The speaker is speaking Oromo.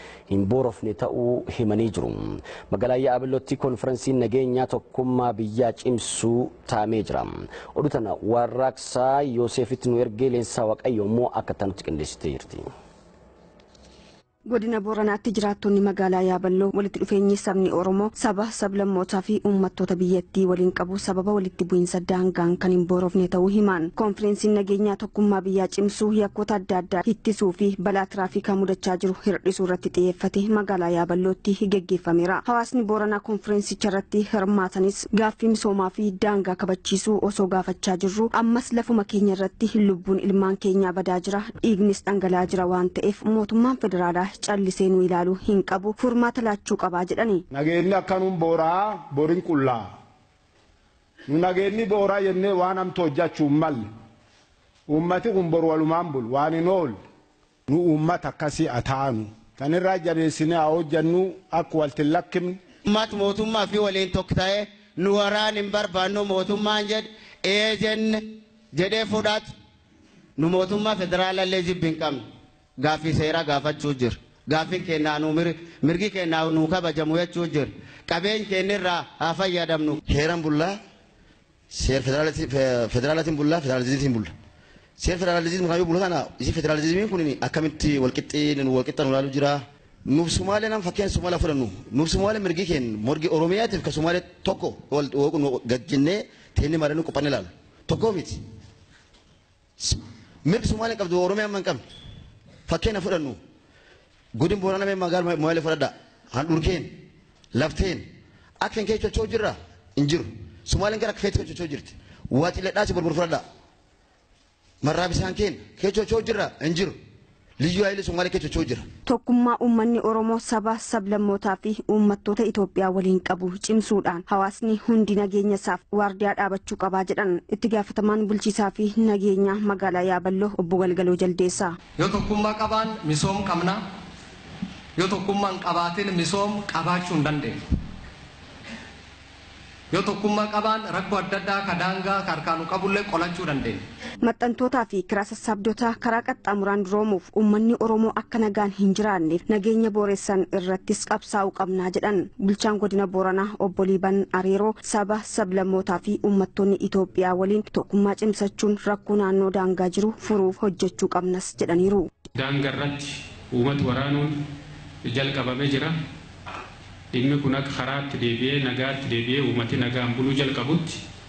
hin boorofne ta'uu himanii jiru. Magaalaa Yaaballootti konferensiin nageenyaa tokkummaa biyyaa cimsuu taa'amee jira. Oduu tana warraaqsaa Yoosefitti nu ergee leensaa Waaqayyo immoo akka tanutti qindeessitee jirti. Godina Booranaatti jiraattonni magaalaa Yaaballoo walitti dhufeenyi sabni Oromoo saba sablammootaa fi uummattoota biyyattii waliin qabu sababa walitti bu'iinsa daangaan kan hin boorofne ta'uu himan. Konferensiin nageenyaa tokkummaa biyyaa cimsuu yakkoota adda addaa ittisuu fi balaa tiraafikaa mudachaa jiru hir'isuu irratti xiyyeeffate magaalaa Yaaballootti geggeeffameera. Hawaasni Booranaa konferensicha irratti hirmaatanis gaaffii misoomaa fi daangaa kabachiisuu osoo gaafachaa jirru ammas lafuma keenya irratti lubbuun ilmaan keenyaa badaa jira dhiignis dhangala'aa jira waan ta'eef mootummaan federaalaa callisee nu ilaaluu hin qabu furmaata laachuu qabaa jedhani. Nageenyi akkanuun booraa boriin qullaa. Nageenyi booraa jennee waan hamtu hojjechuu hin malle. Uummati kun boru walumaan bulu waan hin oolu. Nu uummata akkasii ataanu. Kan irraa jabeessinee haa hojjennu akka walti lakkifne. Uummata mootummaa fi waliin tokko ta'ee nu waraan hin barbaannu mootummaan jedhe ee jenne jedhee fudhatu. Nu mootummaa federaalallee jibbi hin qabne. Gaaffii seeraa gaafachuu jira. Gaaffiin keenyaa nu mirgi keenyaa nu kabajamu jechuu jira. Qabeenya keenya irraa haa fayyadamnu. Heeran bullaa seer federaalaatiin bullaa federaalizimiitiin bulla. Seer federaalizimii kan yoo bulu kana isi federalizimiin kun akkamitti walqixxii nu walqixxa nu ilaalu jira. Nuuf Sumaalee nam fakkeenya Sumaalee fudhannu. Nuuf Sumaalee mirgi keenya morgi Oromiyaatiif ka Sumaalee tokko gajjennee teenni maree nu qophanne ilaalu. Tokkoo miti. Mirgi Sumaalee qabdu Oromiyaan man qabne. fakkeenya fudhannu godin boorana mee magaalaa mooyaalee fudhadha. Handhurkeen lafteen. Akka hin kee cochoo jirra? Hin jiru. Sumaaleen gara akka feetti cochoo jirti. Waaxileedhaasi borbor fudhadha. Marraa bisaan keen kee cochoo jirra? Hin jiru. Liyyuu hayilee sumaalee kee cochoo jira. Tokkummaa uummanni Oromoo saba sablammootaa fi uummattoota Itoophiyaa waliin qabu cimsuudhaan hawaasni hundi nageenya isaaf waardiyaa dhaabachuu qabaa jedhan. Itti gaafatamaan bulchiisaa fi nageenya magaalaa Yaaballoo obbo Galgaloo Jaldeessaa. Yoo tokkummaa qabaan misoom qabna. Yoo tokkummaa hin qabaatin misoom qabaachuu hin dandeenyu. Yoo tokkummaa qabaan rakkoo adda addaa ka daangaa ka harkaanu qabullee qolachuu dandeenya. Maxxantootaa fi kiraa sassaabdotaa karaa qaxxaamuraan duroomuuf uummanni Oromoo akka nagaan hin jiraanneef nageenya booressan irrattis qabsaa'uu qabnaa jedhan bulchaan godina Booranaa obbo Liiban Areeroo saba sablammootaa fi uummattoonni Itoophiyaa waliin tokkummaa cimsachuun rakkoo naannoo daangaa jiru furuuf hojjechuu qabnas jedhaniiru. Daangaa irratti uummata waraanuun jalqabamee jira. Dhimmi kun akka karaatti deebi'ee nagaatti deebi'ee uummati nagaan buluu jalqabutti